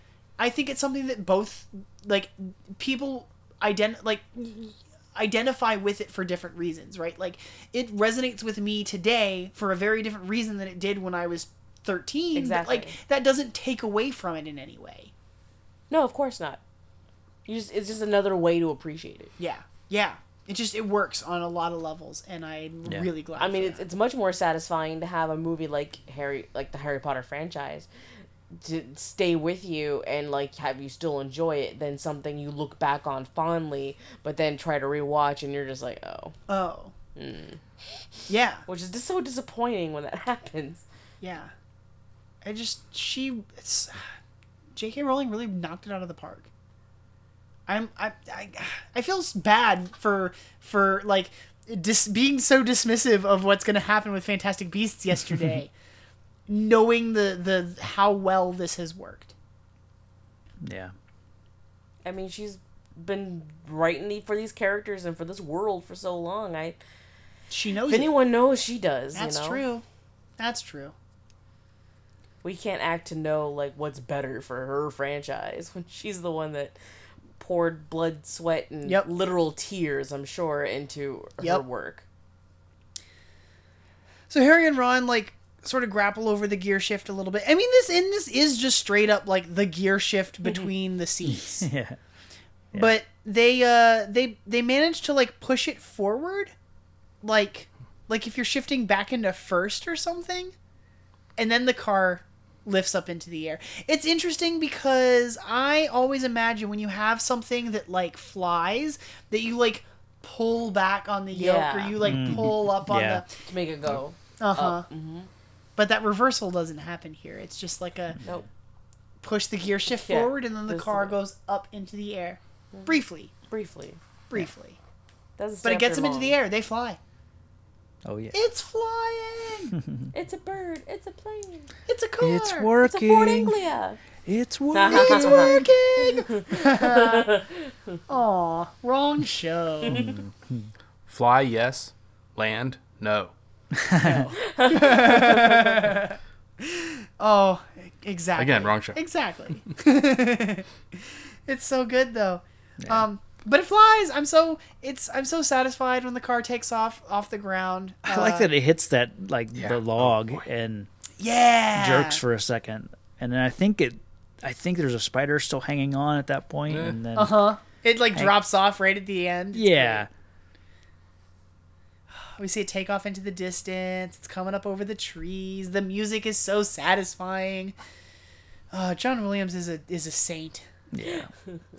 i think it's something that both like people ident like identify with it for different reasons right like it resonates with me today for a very different reason than it did when i was 13 Exactly. but like that doesn't take away from it in any way No, of course not. You just it's just another way to appreciate it. yeah yeah it just it works on a lot of levels and i'm Yeah. really glad I mean, it's that. it's much more satisfying to have a movie like Harry, like the Harry Potter franchise, to stay with you and like have you still enjoy it than something you look back on fondly, but then try to rewatch and you're just like, oh, oh Mm. yeah which is just so disappointing when that happens. Yeah. I just she it's J.K. Rowling really knocked it out of the park. I'm I I, I feel bad for for like dis, being so dismissive of what's going to happen with Fantastic Beasts yesterday, knowing the the how well this has worked. Yeah. I mean, she's been writing for these characters and for this world for so long. I She knows if it. anyone knows, she does. That's you know? true. That's true. we can't act to know like what's better for her franchise when she's the one that poured blood, sweat, and Yep. literal tears, I'm sure, into her work. So Harry and Ron like sort of grapple over the gear shift a little bit. I mean this in this is just straight up like the gear shift between the seats. Yeah. but they uh they they managed to like push it forward like like if you're shifting back into first or something and then the car lifts up into the air it's interesting because i always imagine when you have something that like flies that you like pull back on the yoke Yeah. or you like pull up on the. Yeah. To make it go. uh-huh up. Hmm but that reversal doesn't happen here it's just like a Nope. push the gear shift Yeah, forward and then the this car it. goes up into the air briefly Briefly. briefly Doesn't but it gets there them into the air they fly Oh yeah. It's flying. It's a bird. It's a plane. It's a car. It's working. It's a Ford working. Anglia. It's working. It's working. Aw, wrong show. Fly, yes. Land, no. Oh, exactly. Again, wrong show. Exactly. it's so good though. Um, but it flies. I'm so it's I'm so satisfied when the car takes off off the ground. I like Uh, that it hits that like Yeah. the Oh, log boy. and Yeah. jerks for a second, and then I think it. I think there's a spider still hanging on at that point, Yeah. and then Uh huh. It like drops off right at the end. It's yeah, We see it take off into the distance. It's coming up over the trees. The music is so satisfying. Uh, John Williams is a is a saint. yeah.